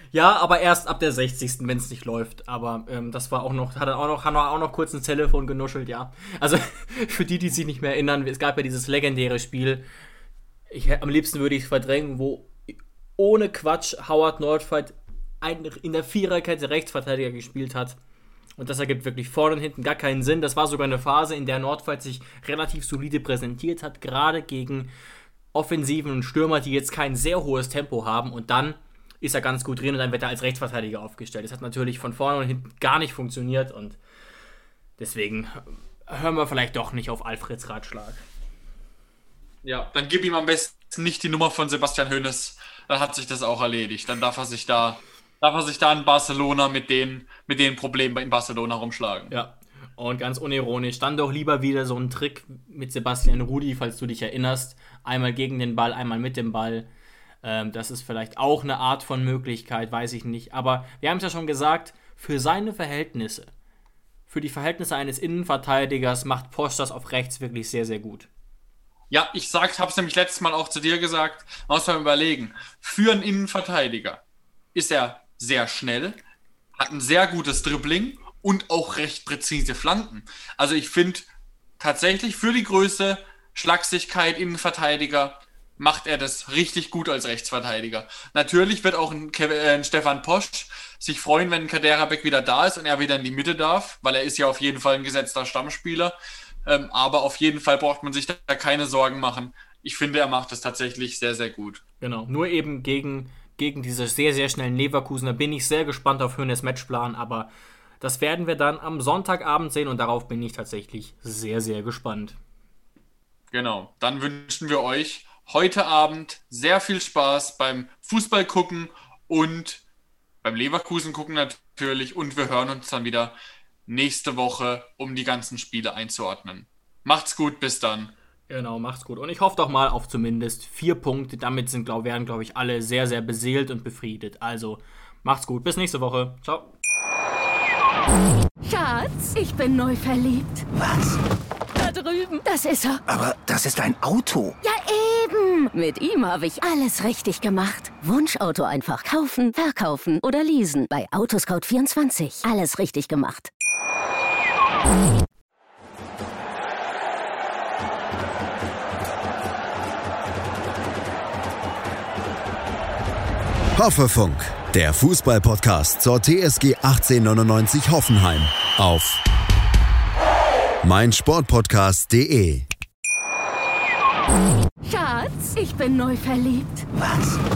Ja, aber erst ab der 60. wenn es nicht läuft. Aber ähm, das war auch noch, hat er auch noch, hat er auch noch kurz ins Telefon genuschelt, ja. Also für die, die sich nicht mehr erinnern, es gab ja dieses legendäre Spiel. Ich, am liebsten würde ich es verdrängen, wo ohne Quatsch Howard Nordfight in der Viererkette Rechtsverteidiger gespielt hat. Und das ergibt wirklich vorne und hinten gar keinen Sinn. Das war sogar eine Phase, in der Nordfight sich relativ solide präsentiert hat, gerade gegen Offensiven und Stürmer, die jetzt kein sehr hohes Tempo haben. Und dann ist er ganz gut drin und dann wird er als Rechtsverteidiger aufgestellt. Das hat natürlich von vorne und hinten gar nicht funktioniert und deswegen hören wir vielleicht doch nicht auf Alfreds Ratschlag. Ja, dann gib ihm am besten nicht die Nummer von Sebastian Hoeneß dann hat sich das auch erledigt. Dann darf er sich da, darf er sich da in Barcelona mit den, mit den Problemen in Barcelona rumschlagen. Ja. Und ganz unironisch, dann doch lieber wieder so ein Trick mit Sebastian Rudi, falls du dich erinnerst. Einmal gegen den Ball, einmal mit dem Ball. Ähm, das ist vielleicht auch eine Art von Möglichkeit, weiß ich nicht. Aber wir haben es ja schon gesagt, für seine Verhältnisse, für die Verhältnisse eines Innenverteidigers macht Posch das auf rechts wirklich sehr, sehr gut. Ja, ich habe es nämlich letztes Mal auch zu dir gesagt, man muss mal überlegen. Für einen Innenverteidiger ist er sehr schnell, hat ein sehr gutes Dribbling und auch recht präzise Flanken. Also ich finde tatsächlich für die Größe, Schlagsigkeit, Innenverteidiger, macht er das richtig gut als Rechtsverteidiger. Natürlich wird auch ein, Kevin, äh, ein Stefan Posch sich freuen, wenn Kaderabek wieder da ist und er wieder in die Mitte darf, weil er ist ja auf jeden Fall ein gesetzter Stammspieler. Ähm, aber auf jeden Fall braucht man sich da keine Sorgen machen. Ich finde, er macht es tatsächlich sehr, sehr gut. Genau, nur eben gegen, gegen diese sehr, sehr schnellen Leverkusener bin ich sehr gespannt auf Hönes Matchplan, aber das werden wir dann am Sonntagabend sehen und darauf bin ich tatsächlich sehr, sehr gespannt. Genau, dann wünschen wir euch heute Abend sehr viel Spaß beim Fußball gucken und beim Leverkusen gucken natürlich und wir hören uns dann wieder nächste Woche, um die ganzen Spiele einzuordnen. Macht's gut, bis dann. Genau, macht's gut. Und ich hoffe doch mal auf zumindest vier Punkte. Damit sind, glaub, werden, glaube ich, alle sehr, sehr beseelt und befriedet. Also, macht's gut. Bis nächste Woche. Ciao. Schatz, ich bin neu verliebt. Was? Da drüben. Das ist er. Aber das ist ein Auto. Ja, eben. Mit ihm habe ich alles richtig gemacht. Wunschauto einfach kaufen, verkaufen oder leasen. Bei Autoscout24. Alles richtig gemacht. Hoffefunk, der Fußballpodcast zur TSG 1899 Hoffenheim auf meinsportpodcast.de. Schatz, ich bin neu verliebt. Was?